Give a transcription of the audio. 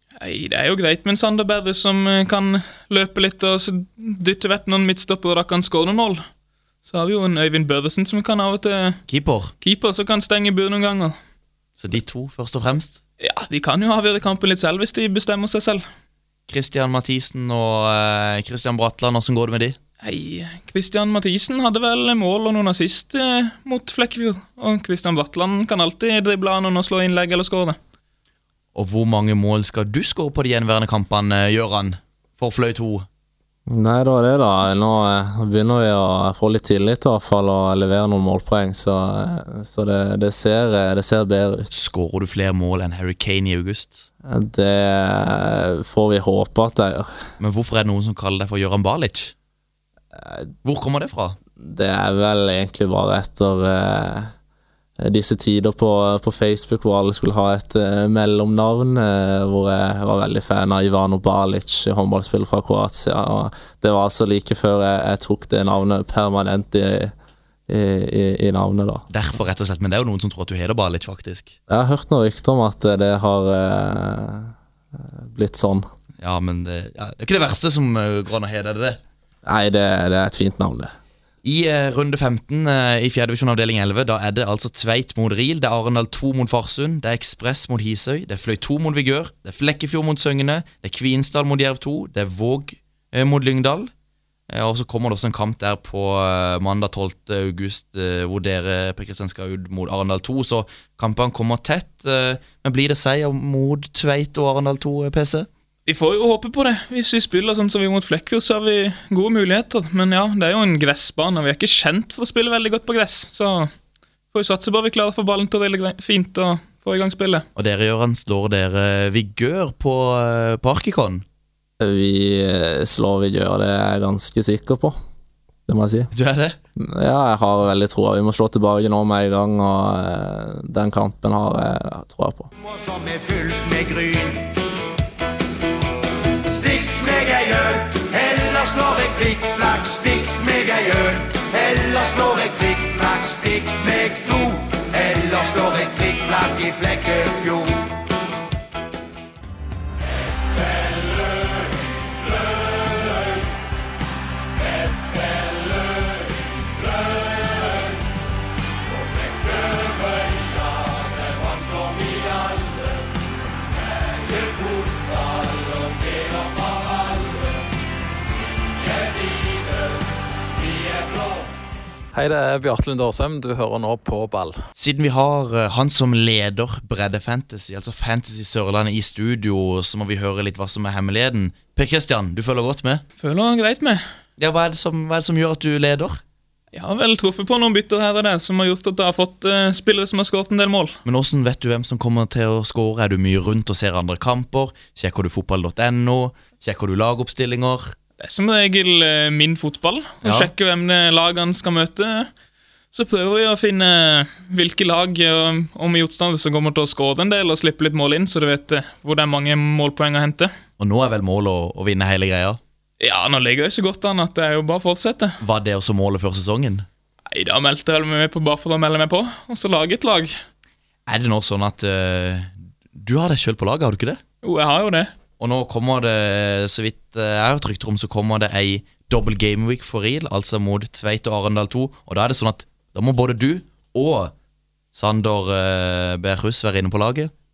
Nei, det er jo greit med en Sander Berre som eh, kan løpe litt og så dytte vekk noen midtstoppere og da kan skåre noen mål. Så har vi jo en Øyvind Børresen som kan av og til Keeper. keeper, som kan stenge bur noen ganger. Så de to, først og fremst. Ja, de kan jo avgjøre kampen litt selv hvis de bestemmer seg selv. Christian Mathisen og eh, Christian Bratland, hvordan går det med de? Nei, Christian Mathisen hadde vel mål og noen assist eh, mot Flekkefjord. Og Christian Bratland kan alltid drible av noen og slå innlegg eller skåre. Og hvor mange mål skal du skåre på de gjenværende kampene, Gøran? For Fløy 2. Nei, det var det, da. Nå eh, begynner vi å få litt tillit, i hvert fall, og levere noen målpoeng, så, eh, så det, det, ser, eh, det ser bedre ut. Skårer du flere mål enn Harry Kane i august? Det eh, får vi håpe at jeg gjør. Men hvorfor er det noen som kaller deg for Gøran Balic? Eh, Hvor kommer det fra? Det er vel egentlig bare etter eh, disse tider på, på Facebook hvor alle skulle ha et eh, mellomnavn, eh, hvor jeg var veldig fan av Ivano Balic, håndballspiller fra Kroatia. Og det var altså like før jeg, jeg tok det navnet permanent i, i, i, i navnet, da. Derfor, rett og slett. Men det er jo noen som tror at du heter Balic, faktisk. Jeg har hørt noen rykter om at det har eh, blitt sånn. Ja, men det, ja, det er ikke det verste som eh, går an å hete, er det det? Nei, det, det er et fint navn, det. I eh, runde 15 eh, i 4. divisjon avdeling 11 da er det altså Tveit mot Ril, det er Arendal 2 mot Farsund, det er Ekspress mot Hisøy, det er Fløy 2 mot Vigør, det er Flekkefjord mot Søgne, det er Kvinesdal mot Jerv 2, det er Våg eh, mot Lyngdal. Eh, og så kommer det også en kamp der på eh, mandag 12. august eh, hvor dere Per Kristian skal ut mot Arendal 2, så kampene kommer tett. Eh, men blir det seier mot Tveit og Arendal 2 eh, PC? Vi får jo håpe på det. Hvis vi spiller sånn som vi gjorde mot Flekkefjord, så har vi gode muligheter. Men ja, det er jo en gressbane, og vi er ikke kjent for å spille veldig godt på gress. Så får vi satse på at vi klarer å få ballen til å rille gre- fint og få i gang spillet. Og dere, Gøran, slår dere Vigør på, eh, på Arkikon? Vi eh, slår vi gjør, det er jeg ganske sikker på. det må jeg si. Du er det? Ja, jeg har veldig troa. Vi må slå tilbake nå med en gang, og eh, den kampen har jeg troa på. Og som er fylt med gryn. Stikk meg ei øl, ellers slår jeg flikkflakk. Stikk meg ei øl, ellers slår jeg flikkflakk. Stikk meg to, ellers slår jeg flikkflakk i Flekkefjord. Hei, det er Bjarte Lund Aasheim. Du hører nå på ball. Siden vi har eh, han som leder Bredde Fantasy, altså Fantasy Sørlandet, i studio, så må vi høre litt hva som er hemmeligheten. Per Christian, du følger godt med? Føler han greit med. Ja, hva er det som, hva er det som gjør at du leder? Jeg har vel truffet på noen bytter her og der som har gjort at jeg har fått eh, spillere som har skåret en del mål. Men åssen vet du hvem som kommer til å score? Er du mye rundt og ser andre kamper? Sjekker du fotball.no? Sjekker du lagoppstillinger? Det er som regel eh, min fotball. Å Ja. sjekke hvem det lagene skal møte. Så prøver vi å finne hvilke lag eh, og motstandere som kommer til å skåre en del og slippe litt mål inn, så du vet eh, hvor det er mange målpoeng å hente. Og nå er vel målet å, å vinne hele greia? Ja, nå ligger jeg jo så godt an at det er jo bare å fortsette. Var det også målet før sesongen? Nei, da meldte jeg vel meg med på bare for å melde meg på, og så lage et lag. Er det nå sånn at eh, du har deg sjøl på laget, har du ikke det? Jo, jeg har jo det. Og nå kommer det, så vidt eh, jeg har hørt rykter om, så kommer det ei double gameweek for real, altså mot Tveit og Arendal 2. Og da er det sånn at da må både du og Sander eh, Berhus være inne på laget.